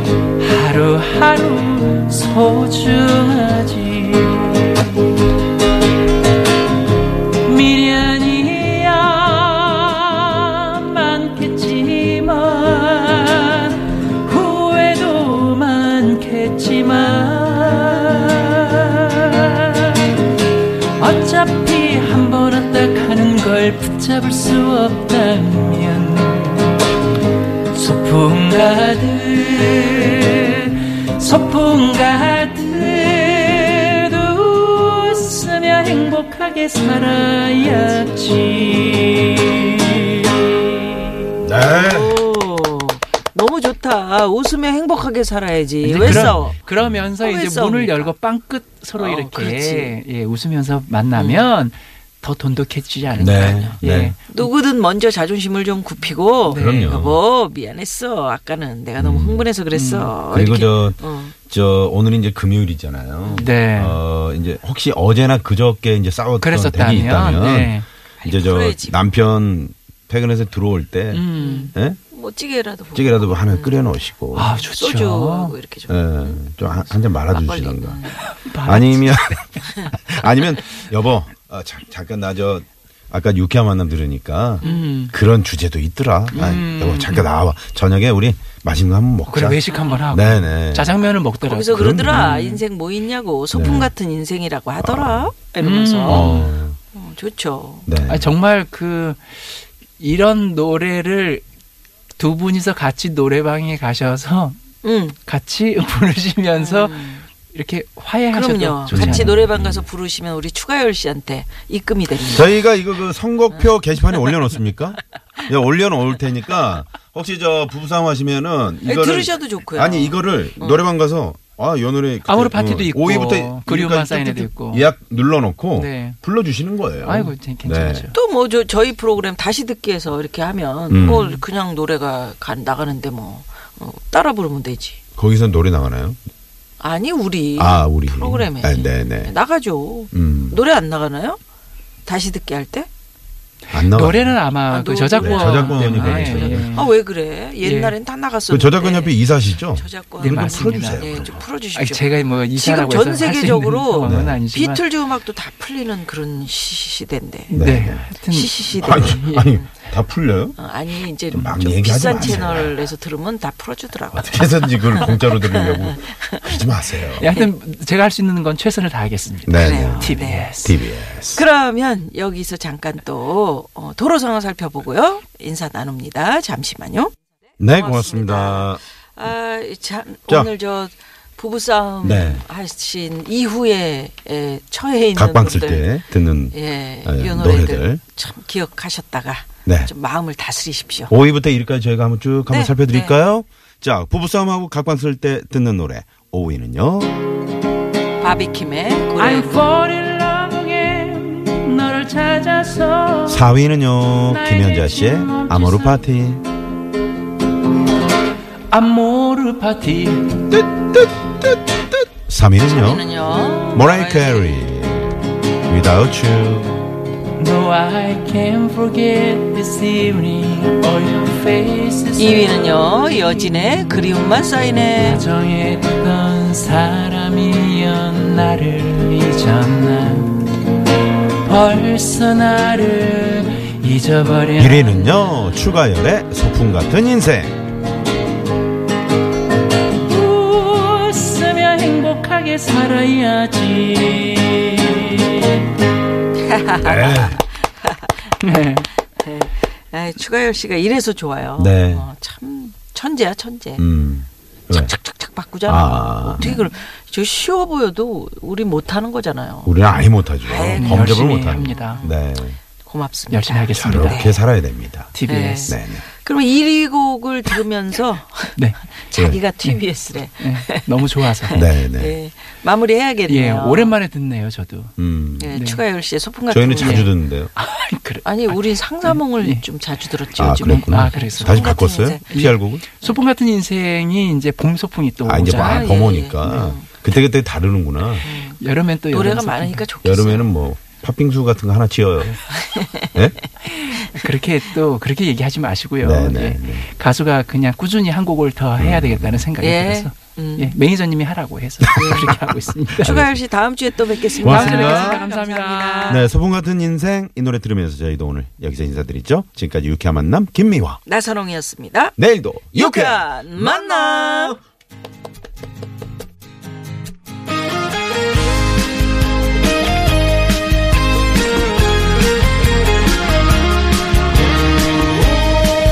하루하루 소중하지 미련이야 많겠지만 후회도 많겠지만 어차피 한 번 왔다 가는 걸 붙잡을 수 없다면 소풍 가듯 소풍 가듯 웃으며 행복하게 살아야지 어, 네. 오, 너무 좋다. 웃으며 행복하게 살아야지. 이제 왜 네, 그런- 싸워? 그러면서 왜 이제 문을 싸웁니까? 열고 빵끝 서로 어, 이렇게 그렇지. 음. 예, 웃으면서 만나면 더 돈독해지지 네, 않을까요? 예. 네. 누구든 먼저 자존심을 좀 굽히고 네. 음, 그럼요. 여보 미안했어 아까는 내가 너무 흥분해서 그랬어 그리고 이렇게. 저, 어. 저, 오늘이 이제 금요일이잖아요. 네. 어, 이제 혹시 어제나 그저께 이제 싸웠던 그랬었다면, 이 있다면 네. 이제 저 풀어야지. 남편 퇴근해서 들어올 때 음. 예? 뭐찌개라도 볶아. 찌개라도 뭐 음. 하나 끓여 놓으시고 예, 아 좋죠. 소주하고 뭐 이렇게 좀 좀한잔 말아 주시던가. 바람- 아니면 아니면 여보 어, 자- 잠깐 나 저 아까 유쾌한 만남 들으니까 음. 그런 주제도 있더라. 아이, 음. 여보 잠깐 나와 저녁에 우리 맛있는 거 한번 그래 먹자. 외식 한번 하고 네네. 짜장면을 먹더라고. 거기서 그럼요. 그러더라 음. 인생 뭐 있냐고 소풍 네. 같은 인생이라고 하더라 이러면서 음. 어, 어, 좋죠 네. 아, 정말 그 이런 노래를 두 분이서 같이 노래방에 가셔서 응 같이 부르시면서 이렇게 화해하셔도 음. 그럼요 좋지 같이 않아요? 음. 노래방 가서 부르시면 우리 추가열 씨한테 입금이 됩니다 저희가 이거 그 선곡표 게시판에 올려놓습니까? 예, 올려놓을 테니까 혹시 저 부부싸움 하시면은 예, 이거를 들으셔도 좋고요. 아니 이거를 노래방 가서 아, 이 노래 그때, 어. 아모르 파티도 어, 있고, 5위부터 그리움만 사인회도 있고. 예약 눌러놓고 네. 불러주시는 거예요. 아이고 괜찮죠. 네. 또 뭐 저희 프로그램 다시 듣기해서 이렇게 하면 음. 뭐 그냥 노래가 가- 나가는데 뭐 어, 따라 부르면 되지 거기서 노래 나가나요? 아니 우리 아 우리 프로그램에 아, 네네. 나가죠. 음. 노래 안 나가나요? 다시 듣게 할 때? 안 나가. 노래는 아마 아, 그 노- 저작권 네, 저작권이 때문에 예, 걸리죠. 네. 아 왜 그래? 옛날엔 다 나갔었는데. 그 저작권 협회 이사시죠? 저작권 네, 좀 맞습니다. 풀어주세요, 예, 그런 좀 거. 풀어주십시오. 아니, 제가 뭐 지금 이사라고 전 해서 할수 있는 세계적으로 상황은 네. 아니지만 비틀즈 음악도 다 풀리는 그런 시- 시대인데. 네. 네. 하여튼 시시 시대. 아니, 아니 다 풀려요? 어, 아니 이제 좀 좀, 막 얘기하지 비싼 마세요. 채널에서 들으면 다 풀어주더라고. 어떻게 해서든지 그걸 공짜로 들으려고 네. 하지 마세요. 예, 하여튼 제가 할 수 있는 건 최선을 다하겠습니다. 네네. 그래요. TBS. TBS. 그러면 여기서 잠깐 또 어, 도로 상황 살펴보고요. 인사 나눕니다. 잠시만요. 네 고맙습니다. 아, 참 자. 오늘 저 부부싸움 네. 하신 이후에 에, 처해 있는 각방 쓸 분들, 때 듣는 예, 예, 이 노래들, 노래들. 참 기억하셨다가 네. 좀 마음을 다스리십시오. 5위부터 1위까지 저희가 한번 쭉 한번 네, 살펴드릴까요? 자, 부부싸움하고 각방 쓸 때 듣는 노래. 5위는요. 어? 바비킴의 고래 I'm fall in love again 너를 찾아서 4위는요. 김현자 씨의 아모르 파티. 아모르 파티 3위는요. 씨는요. 모라이 캐리. Without You. No I can't forget this evening All your faces 2위는요 여진의 그리움만 쌓이네. 정했던 사람이여 나를 잊었나 벌써 나를 잊어버려 1위는요. 추가열의 소풍 같은 인생. 웃으며 행복하게 살아야지 아. 네. 에이, 추가열 씨가 이래서 좋아요. 네. 어, 참 천재야 천재. 음. 왜? 착착착착 바꾸잖아. 아. 어떻게 그럼 저 쉬워 보여도 우리 못하는 거잖아요. 우리는 아예 못하죠. 아예 범접을 열심히 못합니다. 합니다. 네. 고맙습니다. 열심히 하겠습니다 저렇게 살아야 됩니다. TBS 네. 네. 그럼 1위 곡을 들으면서 네. 자기가 TBS래. 네. 너무 좋아서 네. 네. 예, 마무리해야겠네요. 예 오랜만에 네. 듣네요 저도 음. 예, 추가열 씨의 소풍 같은 저희는 거. 자주 듣는데요. 그래. 네. 아니, 우리 상사몽을 예. 좀 자주 들었죠. 아, 요즘에. 그랬구나. 아, 그랬어요. 다시 소풍 같은 바꿨어요? 인생. PR 곡을? 소풍 같은 인생이 이제 봄 소풍이 또 아, 이제 오잖아요. 막 예, 범어니까. 그때그때 다르는구나. 네, 여름엔 또 노래가 여름 소풍. 많으니까 좋겠어요. 여름에는 뭐, 팥빙수 같은 거 하나 지어요. 예? 그렇게 또 그렇게 얘기하지 마시고요. 네, 네, 음. 예. 네. 가수가 그냥 꾸준히 한 곡을 더 해야 되겠다는 생각이 예. 들어서 음. 예. 예, 매니저님이 하라고 해서 그렇게 하고 있습니다. 추가열 씨 다음 주에 또 뵙겠습니다. 고맙습니다. 다음 주에 뵙겠습니다. 감사합니다. 네, 소풍 같은 인생. 이 노래 들으면서 저희도 오늘 여기서 인사드리죠. 지금까지 유쾌한 만남, 김미화. 나선홍이었습니다. 내일도 유쾌한 유쾌한 만남.